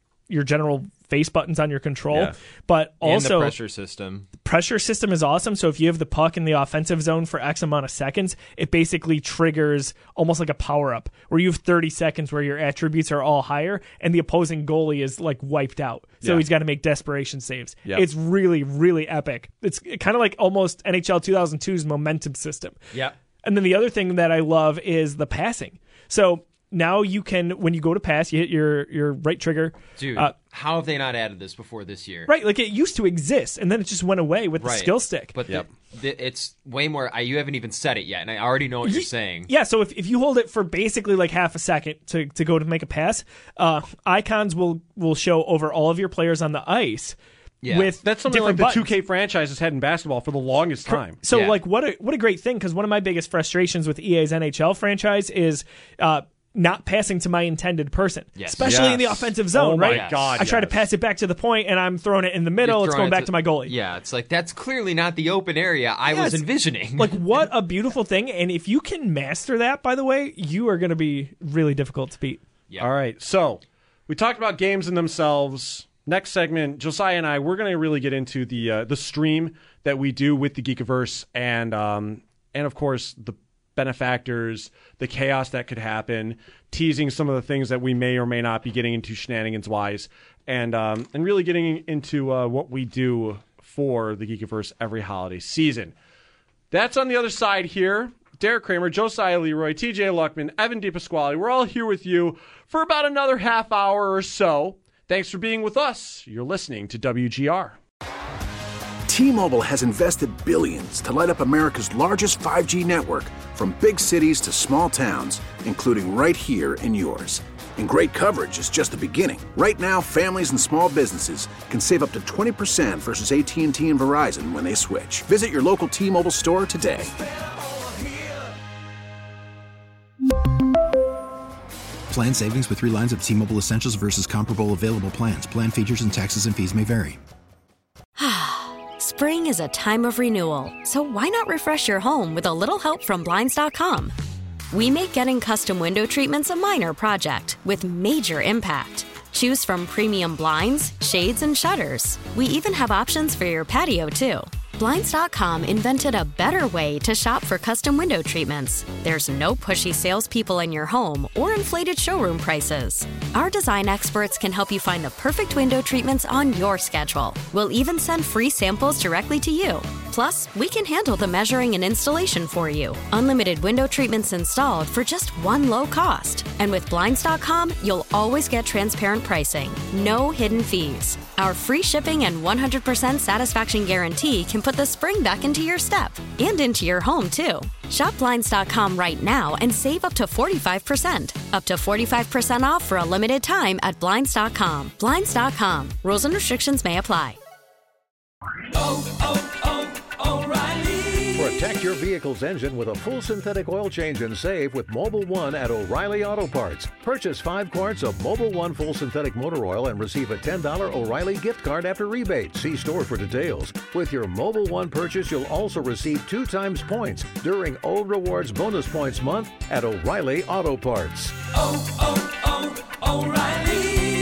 your general face buttons on your control. Yeah. But and also the pressure system. pressure system is awesome. So if you have the puck in the offensive zone for X amount of seconds, it basically triggers almost like a power up where you have 30 seconds where your attributes are all higher and the opposing goalie is like wiped out. So Yeah. he's got to make desperation saves. Yeah. It's really, really epic. It's kind of like almost NHL 2002's momentum system. Yeah. And then the other thing that I love is the passing. So now you can, when you go to pass, you hit your, your right trigger. Dude, Uh, how have they not added this before this year? right. Like it used to exist and then it just went away with the Right. skill stick. But the- the- it's way more. I, you haven't even said it yet, and I already know what you're saying. Yeah, so if, if you hold it for basically like half a second to, to go to make a pass, uh, icons will will show over all of your players on the ice Yeah. with That's something like different the buttons. 2K franchises had in basketball for the longest time. So Yeah. like what a what a great thing because one of my biggest frustrations with E EA's NHL franchise is uh, not passing to my intended person, Yes. especially in the Yes. offensive zone. Oh my right? God, I try to yes. pass it back to the point and I'm throwing it in the middle. You're It's throwing going it back to my goalie. Yeah, it's like that's clearly not the open area I Yeah, was it's- envisioning. Like what a beautiful thing! And if you can master that, by the way, you are going to be really difficult to beat. Yeah. All right. So we talked about games in themselves. Next segment, Josiah and I, we're going to really get into the uh, the stream that we do with the Geekiverse and um, and of course the benefactors, the chaos that could happen, teasing some of the things that we may or may not be getting into shenanigans wise, and um, and really getting into uh, what we do for the Geekiverse every holiday season. That's on the other side here. Derek Kramer, Josiah Leroy, TJ Luckman, Evan DePasquale. We're all here with you for about another half hour or so. Thanks for being with us. You're listening to WGR. T-Mobile has invested billions to light up America's largest 5G network from big cities to small towns, including right here in yours. And great coverage is just the beginning. Right now, families and small businesses can save up to 20% versus AT&T and Verizon when they switch. Visit your local T-Mobile store today. Plan savings with three lines of T Mobile Essentials versus comparable available plans. Plan features and taxes and fees may vary. Spring is a time of renewal, so why not refresh your home with a little help from Blinds.com? We make getting custom window treatments a minor project with major impact. Choose from premium blinds, shades, and shutters. We even have options for your patio, too. Blinds.com invented a better way to shop for custom window treatments. There's no pushy salespeople in your home or inflated showroom prices. Our design experts can help you find the perfect window treatments on your schedule. We'll even send free samples directly to you. Plus, we can handle the measuring and installation for you. Unlimited window treatments installed for just one low cost. And with Blinds.com, you'll always get transparent pricing, no hidden fees. Our free shipping and 100% satisfaction guarantee can put the spring back into your step and into your home, too. Shop Blinds.com right now and save up to 45%. Up to 45% off for a limited time at Blinds.com. Blinds.com. Rules and restrictions may apply. Protect your vehicle's engine with a full synthetic oil change and save with Mobile One at O'Reilly Auto Parts. Purchase five quarts of Mobile One full synthetic motor oil and receive a $10 O'Reilly gift card after rebate. See store for details. With your Mobile One purchase, you'll also receive two times points during Old Rewards Bonus Points Month at O'Reilly Auto Parts. oh, oh,